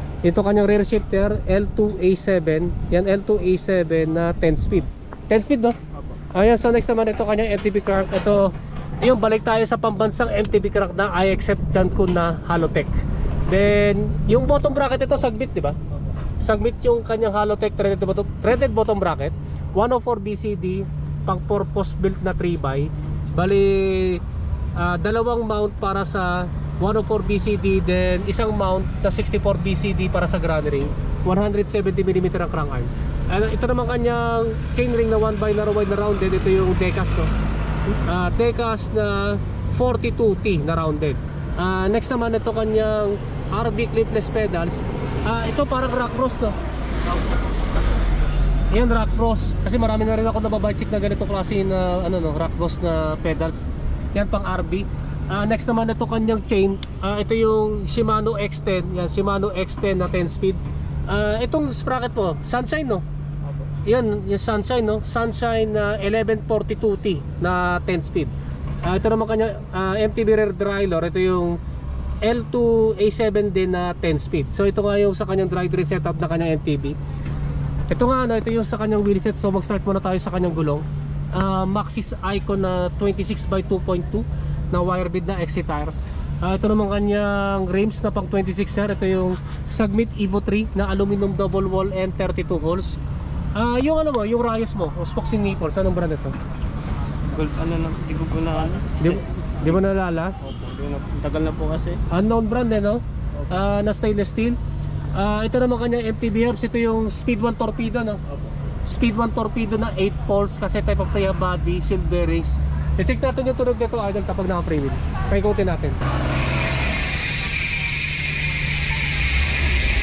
Ito kanyang rear shifter, L2A7. Yan, L2A7 na 10 speed. 10 speed, no? Ayan, so next naman ito kanyang MTB crank. Ito, yung balik tayo sa pambansang MTB crank na I accept Jankun na Halotech. Then, yung bottom bracket ito, sagbit, di ba? Submit yung kanyang Halotech threaded bottom, threaded bottom bracket 104 BCD pang purpose built na 3x bali ah, dalawang mount para sa 104 BCD then isang mount na 64 BCD para sa ring 170mm ang crank arm. Ano, ito naman kanyang chain ring na 1x na wide na rounded ito yung Decas no? Ah, Decas na 42T na rounded. Ah, next naman ito kanyang RB clipless pedals. Ah, ito parang rock rose no? Yan rock bros kasi marami na rin ako nababudget na ganito klase na ano no rock bros na pedals. Yan pang RB Ah, next naman ito kanyang chain. Ah, ito yung Shimano X10 yan Shimano X10 na 10 speed. Ah, itong sprocket mo Sunshine no? Opo. yan yung Sunshine no? Sunshine na 1142T na 10 speed. Ah, ito naman kanya ah, MTB rear derailleur ito yung L2A7 din na 10 speed. So ito nga yung sa kanyang drivetrain setup na kanyang MTB ito nga ano, ito yung sa kanyang wheelset. So mag-start muna tayo sa kanyang gulong. Ah, Maxis Icon na 26 by 2.2 na wire bed na exit tire. Ah, ito naman kanyang rims na pang 26er. Ito yung Sagmit Evo 3 na aluminum double wall and 32 holes. Ah, yung ano mo, yung rayos mo, o spokes and nipples, anong brand ito? Gold ano na, di ko na ano. Di, di mo nalala? Opo. Di na, tagal na po kasi. Unknown brand eh, no? Ah, na stainless steel. Ah, ito naman kanya MTB Herbs, ito yung Speed 1 Torpedo, no? Opo. Speed 1 torpedo na 8 poles kasi type of rear body, seal bearings. I-check natin yung tunog nito idol kapag naka-free wheel. Paikutin natin.